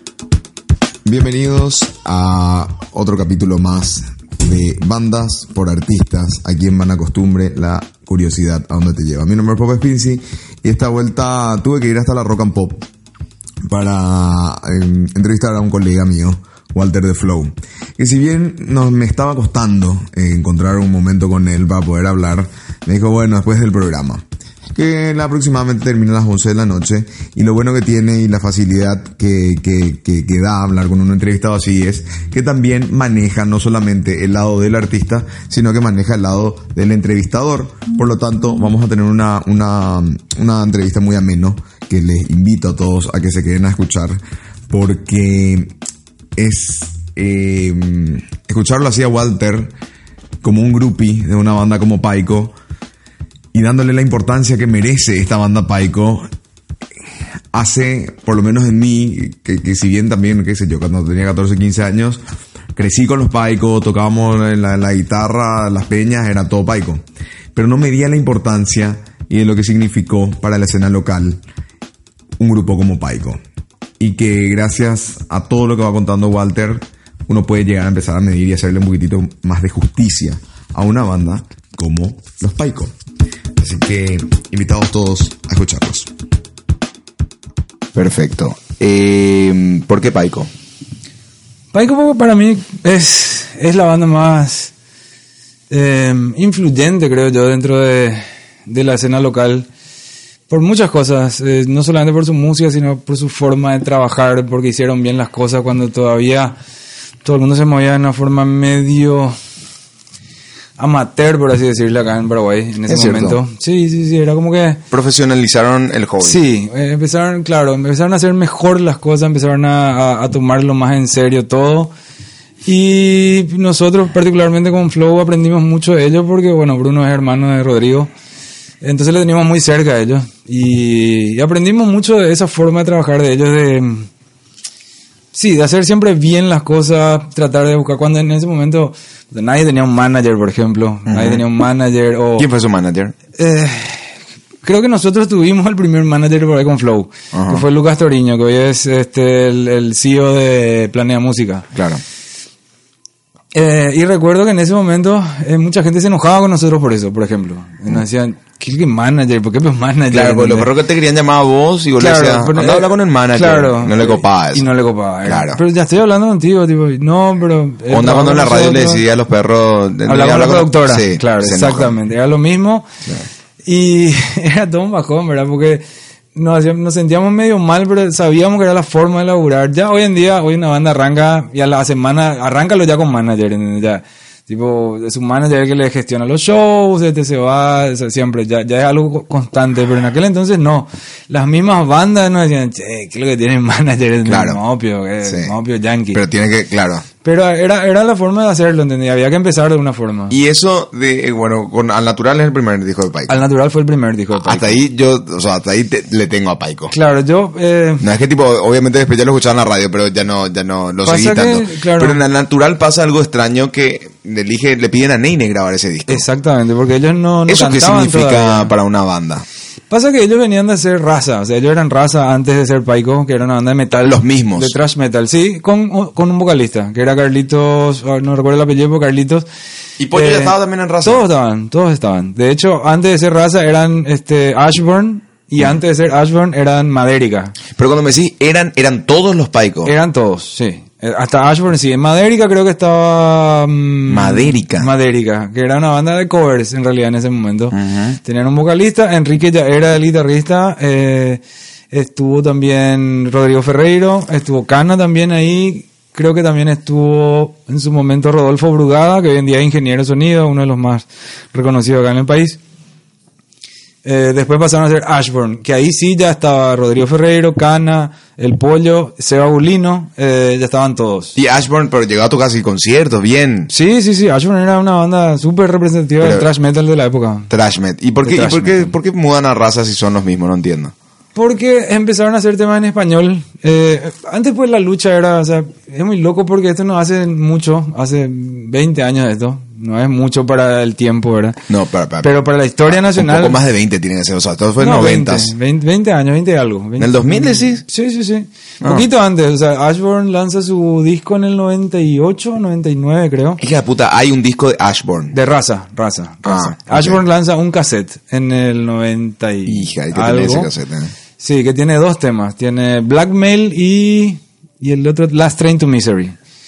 Bienvenidos a otro capítulo más de bandas por artistas, aquí en Van Costumbre, la curiosidad a dónde te lleva. Mi nombre es Pop Spincy y esta vuelta tuve que ir hasta la Rock and Pop para eh, entrevistar a un colega mío, Walter de Flow. Que si bien no, me estaba costando eh, encontrar un momento con él para poder hablar, me dijo, bueno, después del programa. Que la aproximadamente termina a las 11 de la noche. Y lo bueno que tiene y la facilidad que, que, que, que da hablar con un entrevistado así es que también maneja no solamente el lado del artista, sino que maneja el lado del entrevistador. Por lo tanto, vamos a tener una, una, una entrevista muy ameno que les invito a todos a que se queden a escuchar porque es eh, escucharlo así a Walter como un groupie de una banda como Paico y dándole la importancia que merece esta banda Paico hace, por lo menos en mí, que, que si bien también, qué sé yo, cuando tenía 14, 15 años, crecí con los Paico, tocábamos la, la guitarra, las peñas, era todo Paico. Pero no medía la importancia y de lo que significó para la escena local un grupo como Paico. Y que gracias a todo lo que va contando Walter, uno puede llegar a empezar a medir y hacerle un poquitito más de justicia a una banda como los Paico. Así que invitados todos a escucharlos. Perfecto. Eh, ¿Por qué Paico? Paico para mí es, es la banda más eh, influyente, creo yo, dentro de, de la escena local por muchas cosas, eh, no solamente por su música, sino por su forma de trabajar, porque hicieron bien las cosas cuando todavía todo el mundo se movía de una forma medio amateur, por así decirlo, acá en Paraguay en ese Es cierto. momento. Sí, sí, sí, era como que... Profesionalizaron el hobby. Sí, eh, empezaron, claro, empezaron a hacer mejor las cosas, empezaron a, a- a tomarlo más en serio todo. Y nosotros, particularmente con Flow, aprendimos mucho de ellos porque, bueno, Bruno es hermano de Rodrigo. Entonces le teníamos muy cerca a ellos. Y, y aprendimos mucho de esa forma de trabajar de ellos, de. Sí, de hacer siempre bien las cosas, tratar de buscar. Cuando en ese momento nadie tenía un manager, por ejemplo. Nadie tenía un manager. O, ¿Quién fue su manager? eh, creo que nosotros tuvimos el primer manager por ahí con Flow, Ajá. que fue Lucas Toriño, que hoy es este, el, el CEO de Planea Música. Claro. Eh, y recuerdo que en ese momento eh, mucha gente se enojaba con nosotros por eso, por ejemplo. Y Nos decían, ¿qué, qué manager? ¿Por qué pues manager? Claro, porque los ¿Entendés? perros que te querían llamar a vos y vos le decías, pero, "Andá a eh, hablar con el manager. claro. no le copaba eso. Y no le copaba. eh. Claro. Pero ya estoy hablando contigo, tipo, y no, pero... eh, Onda cuando en la radio le nosotros- decía a los perros... Hablaba "Habla con la con- productora. Sí, claro, se enoja. exactamente. Era lo mismo. Y era todo un bajón, ¿verdad? Porque nos, hacíamos- nos sentíamos medio mal, pero sabíamos que era la forma de laburar. Ya hoy en día, hoy una banda arranca, y a la semana, arráncalo ya con manager, ¿entendés? ya. Tipo, es un manager que le gestiona los shows, este se va, o sea, siempre, ya, ya es algo co- constante, pero en aquel entonces no. Las mismas bandas nos decían, che, ¿qué es lo que tiene el manager? Es Claro. Mopio, que es Sí. Mopio Yankee. Pero, Pero tiene que, claro. era, era la forma de hacerlo, ¿entendés? Había que empezar de una forma. Y eso de, eh, bueno, con Al Natural es el primer disco de Paico. Al natural fue el primer disco de Paico. Ah, Hasta ahí yo, o sea, hasta ahí te- le tengo a Paico. Claro, yo... eh, No es que tipo, obviamente después ya lo escuchaba en la radio, pero ya no, ya no lo Pasa seguí que, tanto. claro. Pero en el natural pasa algo extraño que le dije, le piden a Neine grabar ese disco. exactamente, porque ellos no, no ¿Eso qué cantaban significa todavía. para una banda? Pasa que ellos venían de ser raza, o sea, ellos eran raza antes de ser Paico, que era una banda de metal. Los mismos. De thrash metal, sí, con, con un vocalista, que era Carlitos, ah, no recuerdo el apellido, pero Carlitos. Eh, ¿Y Pollo ya estaba también en raza? Todos estaban, todos estaban. De hecho, antes de ser raza eran este Ashburn, y antes de ser Ashburn eran Madérica. Pero cuando me decís, eran, eran todos los paicos. Eran todos, sí. Eh, Hasta Ashburn, sí. En Madérica creo que estaba... mm, Madérica. Madérica, que era una banda de covers en realidad en ese momento. Ujú. Tenían un vocalista, Enrique ya era el guitarrista, eh, estuvo también Rodrigo Ferreiro, estuvo Cana también ahí, creo que también estuvo en su momento Rodolfo Brugada, que hoy en día es ingeniero de sonido, uno de los más reconocidos acá en el país. Eh, después pasaron a ser Ashburn, que ahí sí ya estaba Rodrigo Ferreiro, Cana, El Pollo, Seba Bulino, eh, ya estaban todos. Y Ashburn, pero llegó a tocar así conciertos, bien. Sí, sí, sí, Ashburn era una banda súper representativa del Pero- thrash metal de la época. Trash met. ¿Y por De qué, y thrash por qué, metal. por qué mudan a raza si son los mismos? No entiendo. Porque empezaron a hacer temas en español. Eh, antes pues la lucha era, o sea, es muy loco porque esto no hace mucho, hace 20 años de esto. No es mucho para el tiempo, ¿verdad? No, para, para- Pero para la historia nacional... Un poco más de 20 tienen que ser. O sea, todo fue en No, 90. 20, 20, 20 años, 20 y algo. 20. el 2000 decís? Sí, sí, sí. Un Ah. poquito antes, o sea, Ashburn lanza su disco en el 98, 99 creo. Hija de puta, hay un disco de Ashburn. De raza, raza. Ah, raza. ok. Ashburn lanza un cassette en el 90 y Hija, hay que algo. tener ese cassette. ¿eh? Sí, que tiene dos temas. Tiene Blackmail y, y el otro, Last Train to Misery.